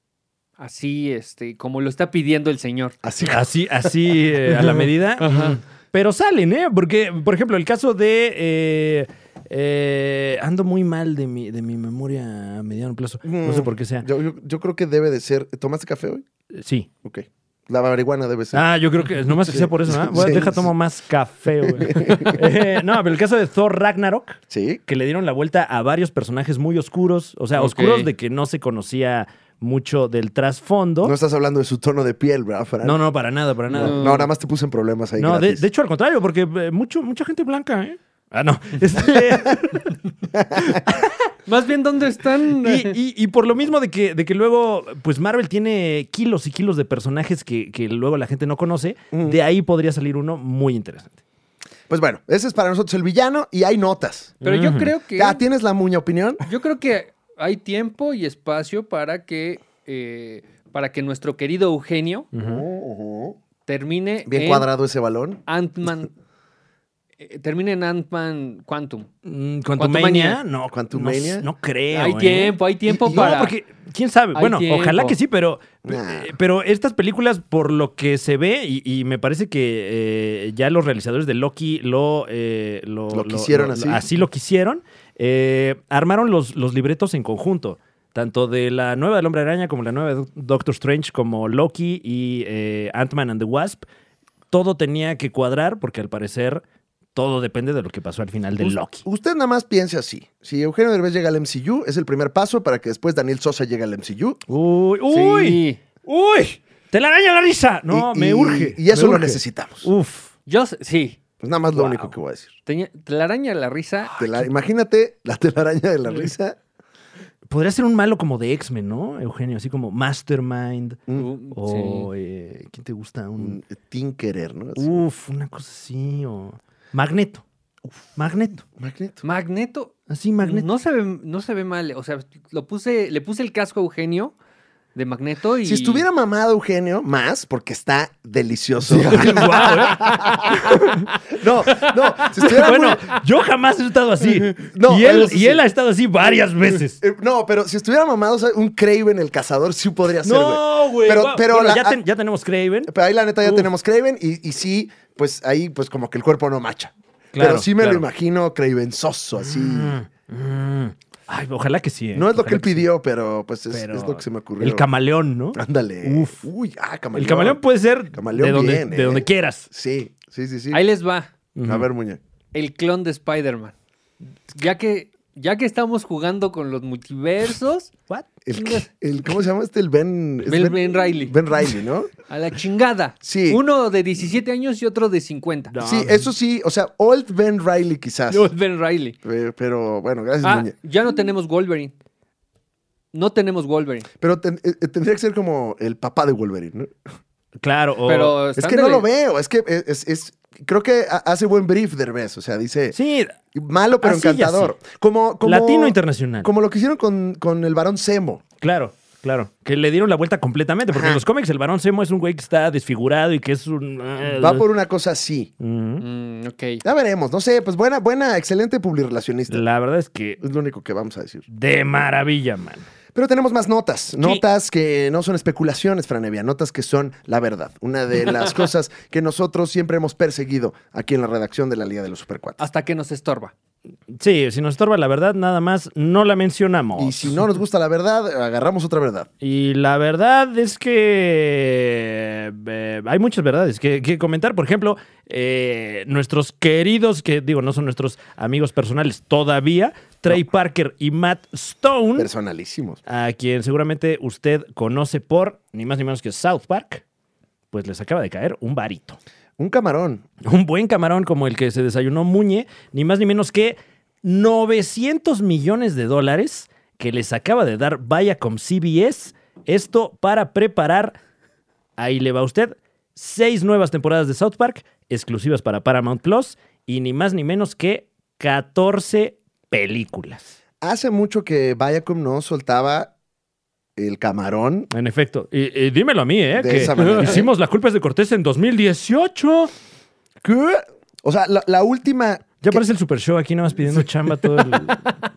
así, este, como lo está pidiendo el señor. Así Así, así eh, a la medida. Ujú. Pero salen, ¿eh? Porque, por ejemplo, el caso de. eh, eh, ando muy mal de mi, de mi memoria Mm. a mediano plazo. No sé por qué sea. Yo, yo- yo creo que debe de ser, ¿tomaste café hoy? Sí, Ok. La marihuana debe ser. Ah, yo creo que nomás que Sí. sea por eso, ¿no? Bueno, Sí, deja sí. tomo más café, güey. Eh, no, pero el caso de Thor Ragnarok, Sí. que le dieron la vuelta a varios personajes muy oscuros, o sea, Ok. oscuros de que no se conocía mucho del trasfondo. No estás hablando de su tono de piel, ¿verdad, Fran? No, no, para nada, para nada. No, nada más te puse en problemas ahí. No, de, gratis. de hecho, al contrario, porque eh, mucho, mucha gente blanca, ¿eh? Ah, no. Este, Más bien, ¿dónde están? y, y- y por lo mismo de que, de que luego, pues Marvel tiene kilos y kilos de personajes que, que luego la gente no conoce, Ujú. de ahí podría salir uno muy interesante. Pues bueno, ese es para nosotros el villano y hay notas. Pero yo Ujú. creo que. Ah, ¿tienes la muña opinión? Yo creo que hay tiempo y espacio para que. eh, para que nuestro querido Eugenio Ujú. termine. Bien Eh, en cuadrado ese balón. Ant-Man. eh, termine en Ant-Man Quantum. Mm, Quantumania. Quantumania, no. Quantumania. No, no creo. hay ¿eh? tiempo, hay tiempo Y- y- para. No, porque quién sabe. Hay bueno, tiempo. ojalá que sí, pero, Nah. eh, pero estas películas, por lo que se ve, y, y me parece que eh, ya los realizadores de Loki lo, eh, lo, Lo quisieron así. Así lo quisieron. eh, armaron los, los libretos en conjunto. Tanto de la nueva del Hombre Araña como la nueva de Doc- Doctor Strange, como Loki y eh, Ant-Man and the Wasp. Todo tenía que cuadrar porque al parecer todo depende de lo que pasó al final de Us- Loki. Usted nada más piense así. Si Eugenio Derbez llega al MCU, es el primer paso para que después Daniel Sosa llegue al MCU. Uy, Sí. uy. ¡Uy! ¡Te la araña la risa! No, Y- me y- urge. Y eso me lo urge. necesitamos. Uf. Yo s- sí. Es nada más lo Wow. único que voy a decir. Tenía- telaraña la risa. Ah, Te la- imagínate la telaraña de la risa. Podría ser un malo como de X-Men, ¿no, Eugenio? Así como Mastermind. Uh, mm, O. eh, ¿Quién te gusta? Mm, Un, Tinkerer, ¿no? Así. uf, una cosa así. O. Magneto. Magneto. Magneto. sí. Magneto. Así, Magneto. No se ve, no se ve mal. O sea, lo puse, le puse el casco a Eugenio de Magneto y. Si estuviera mamado Eugenio, más, porque está delicioso. Guau, ¿eh? No, no, si estuviera Bueno, muy- yo jamás he estado así. No, y él, eso sí. y él ha estado así varias veces. eh, no, pero si estuviera mamado, o sea, un Craven el cazador sí podría ser, güey. No, güey. Pero- guau. pero Bueno, la- ya, ten- ya tenemos Craven. Pero ahí la neta ya Uf. tenemos Craven y, y sí, pues ahí pues como que el cuerpo no macha. Claro, Pero sí me claro. lo imagino Cravenzoso, así. Mm, mm. Ay, ojalá que sí. ¿eh? No es lo que Ojalá él pidió, pero pues es, Pero es lo que se me ocurrió. El camaleón, ¿no? Ándale. Uf. Uy, ah, camaleón. El camaleón pues. puede ser Camaleón de, donde, bien, de ¿eh? donde quieras. Sí, sí, sí, sí. Ahí les va. A ver, muñe. El clon de Spider-Man. Ya que, ya que estamos jugando con los multiversos, ¿What? El, el- ¿Cómo se llama este? El Ben... es Ben- Ben Reilly. Ben Riley, ¿no? a la chingada. Sí. Uno de 17 años y otro de 50. No. Sí, eso sí. O sea, Old Ben Riley quizás. No, es Ben Riley. Eh, Pero bueno, gracias, Ah, muñe. ya no tenemos Wolverine. No tenemos Wolverine. Pero ten- eh, tendría que ser como el papá de Wolverine, ¿no? Claro. o- Pero Es que no lo veo. Es que e, es... es- creo que ha- hace buen brief Derbez. O sea, dice... Sí, Malo pero Así y encantador. Como, eh, como- latino internacional. Como lo que hicieron con, con el varón Semo. Claro, claro. Que le dieron la vuelta completamente. Porque Ajá. en los cómics el varón Semo es un güey que está desfigurado y que es un. eh, Mm. Va por una cosa así. Ujú. Mm, ok. Ya veremos, no sé, pues buena, buena, excelente publirelacionista. La verdad es que Es lo único que vamos a decir. de maravilla, man. Pero tenemos más notas. Notas que no son especulaciones, Franevia. Notas que son la verdad. Una de las cosas que nosotros siempre hemos perseguido aquí en la redacción de la Liga de los Supercuates. Hasta que nos estorba. Sí, si nos estorba la verdad, nada más no la mencionamos. Y si no nos gusta la verdad, agarramos otra verdad. Y la verdad es que eh, hay muchas verdades que, que comentar. Por ejemplo, eh, nuestros queridos, que digo, no son nuestros amigos personales todavía, Trey Parker y Matt Stone, Personalísimos. a quien seguramente usted conoce por ni más ni menos que South Park, pues les acaba de caer un varito. Un camarón. Un buen camarón como el que se desayunó Muñe, ni más ni menos que 900 millones de dólares que les acaba de dar Viacom CBS. Esto para preparar, ahí le va a usted, seis nuevas temporadas de South Park exclusivas para Paramount Plus y ni más ni menos que 14 películas. Hace mucho que Viacom no soltaba el camarón En efecto, y, y dímelo a mí, ¿eh? De que esa manera. hicimos la culpa es de Cortés en 2018. ¿Qué? O sea, la, la última. que- Ya parece el Super Show aquí, nada más pidiendo chamba todo el,